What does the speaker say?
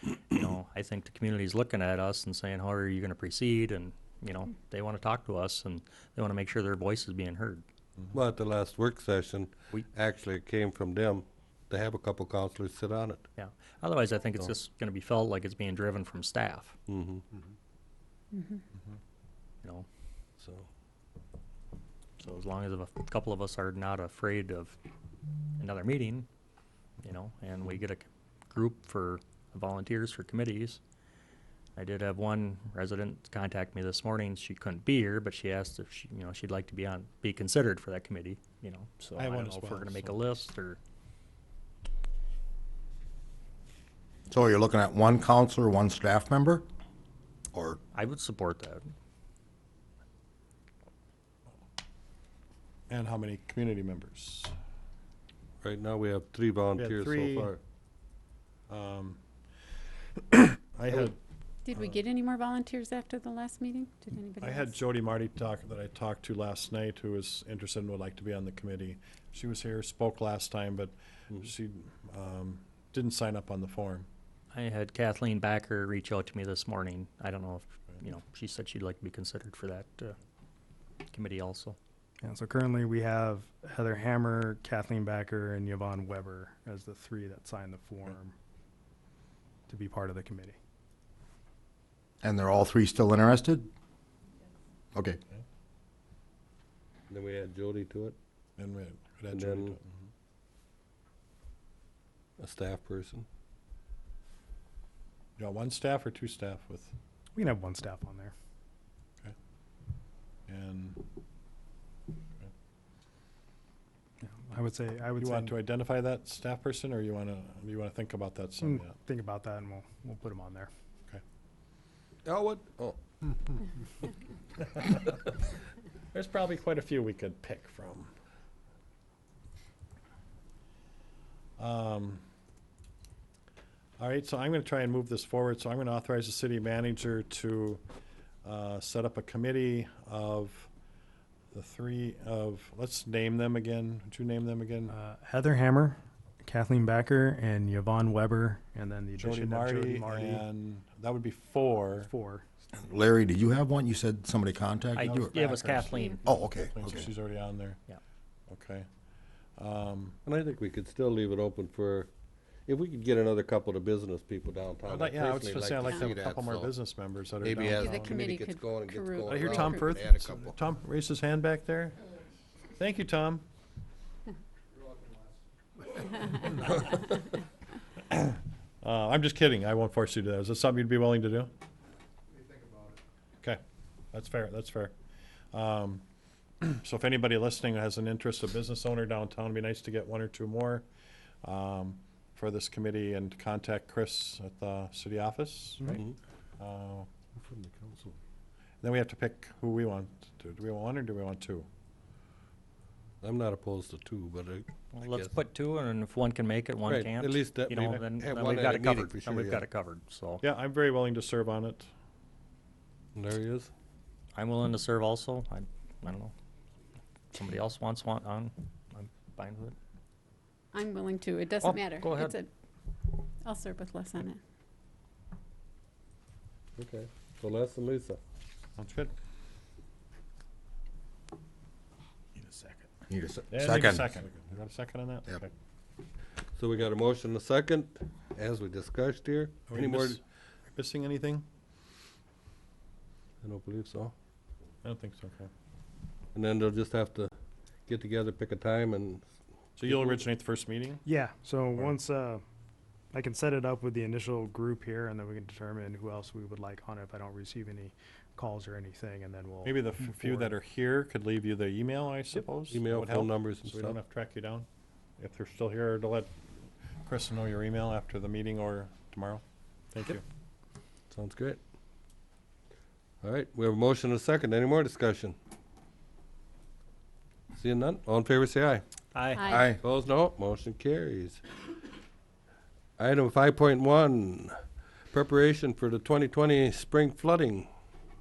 you know, I think the community's looking at us and saying, how are you gonna proceed? And, you know, they wanna talk to us and they wanna make sure their voice is being heard. Well, at the last work session, We- actually, it came from them to have a couple counselors sit on it. Yeah. Otherwise, I think it's just gonna be felt like it's being driven from staff, Mm-hmm, you know? so. So as long as a couple of us are not afraid of another meeting, you know, and we get a c- group for volunteers for committees. I did have one resident contact me this morning. She couldn't be here, but she asked if she, you know, she'd like to be on, be considered for that committee, you know, so I I have don't one know as if we're well, gonna make a so- list or, So you're looking at one counselor, one staff member? Or, I would support that. And how many community members? Right now, we have three volunteers three. so far. Um, I had, Did Uh, we get any more volunteers after the last meeting? Did anybody I had else? Jody Marty talk, that I talked to last night, who is interested and would like to be on the committee. She was here, spoke last time, but she, um, didn't sign up on the form. I had Kathleen Backer reach out to me this morning. I don't know if, you know, she said she'd like to be considered for that, uh, committee also. And so currently we have Heather Hammer, Kathleen Backer, and Yvonne Weber as the three that signed the form to be part of the committee. and they're all three still interested? Okay, Then we add Jody to it, And we we had And Jody then- do it. Mhm. a staff person. You got one staff or two staff with, We can have one staff on there. and Yeah, I would say, I would you say, want to identify that staff person, or you wanna, you wanna think about that some mm, yet? think about that and we'll, we'll put them on there. Oh, what? Oh, There's probably quite a few we could pick from. Um, All right, so I'm going to try and move this forward. So I'm going to authorize the city manager to uh, set up a committee of the three of, let's name them again. Would you name them again? Uh, Heather Hammer, Kathleen Backer, and Yvonne Weber, and then the Jody addition of Jody Marty, Marty. and that would be four. Four. Larry, did you have one? You said somebody contacted you? I, or- yeah, it was Backers. Kathleen. Oh, okay, So okay. She's already on there? Yeah. Okay. Um, and I think we could still leave it open for, if we could get another couple of business people I'd downtown. like- Yeah, I was personally just saying, I'd like to see have a that, couple more so business members that are Maybe as Yeah, the the downtown. committee committee gets could going and gets corru- going. I hear around, Tom we Firth, can add a couple. Tom raised his hand back there. Thank you, Tom. Uh, I'm just kidding, I won't force you to do that. Is this something you'd be willing to do? Okay, that's fair, that's fair. Um, so if anybody listening has an interest, a business owner downtown, it'd be nice to get one or two more, um, for this committee and to contact Chris at the city office, right? Uh, From the council. Then we have to pick who we want to. Do we want one or do we want two? I'm not opposed to two, but I- Well, I Let's guess. put two, and if one can make it, one Right, at can't. least that You we know, have then, then one we've at got a it meeting covered, for then sure, we've got yeah. it covered, so. Yeah, I'm very willing to serve on it. there he is. I'm willing to serve also, I, I don't know. Somebody else wants one on, I'm fine with it. I'm willing to. Oh, It doesn't matter. go It's ahead. a- I'll serve with Les on it. Okay, so Les and Lisa. Sounds good. Need a se- Yeah, I need a second. second. You got a second on that? Yep. Okay. So we got a motion and a second, as we discussed here. Are we Any more? miss- Missing anything? I don't believe so. I don't think so, okay. And then they'll just have to get together, pick a time and, So you'll originate the first meeting? Yeah, so once, uh, I can set it up with the initial group here and then we can determine who else we would like on it if I don't receive any calls or anything and then we'll. Maybe the f- few that are here could leave you their email, I suppose? That Mm, Email, would phone help, numbers and So we don't stuff. have to track you down. If they're still here, to let Chris know your email after the meeting or tomorrow. Thank you. sounds great. All right, we have a motion and a second. Any more discussion? Seeing none? All in favor, say aye. Aye. Aye. Opposed, no. Motion carries. Item five point one, preparation for the twenty twenty spring flooding.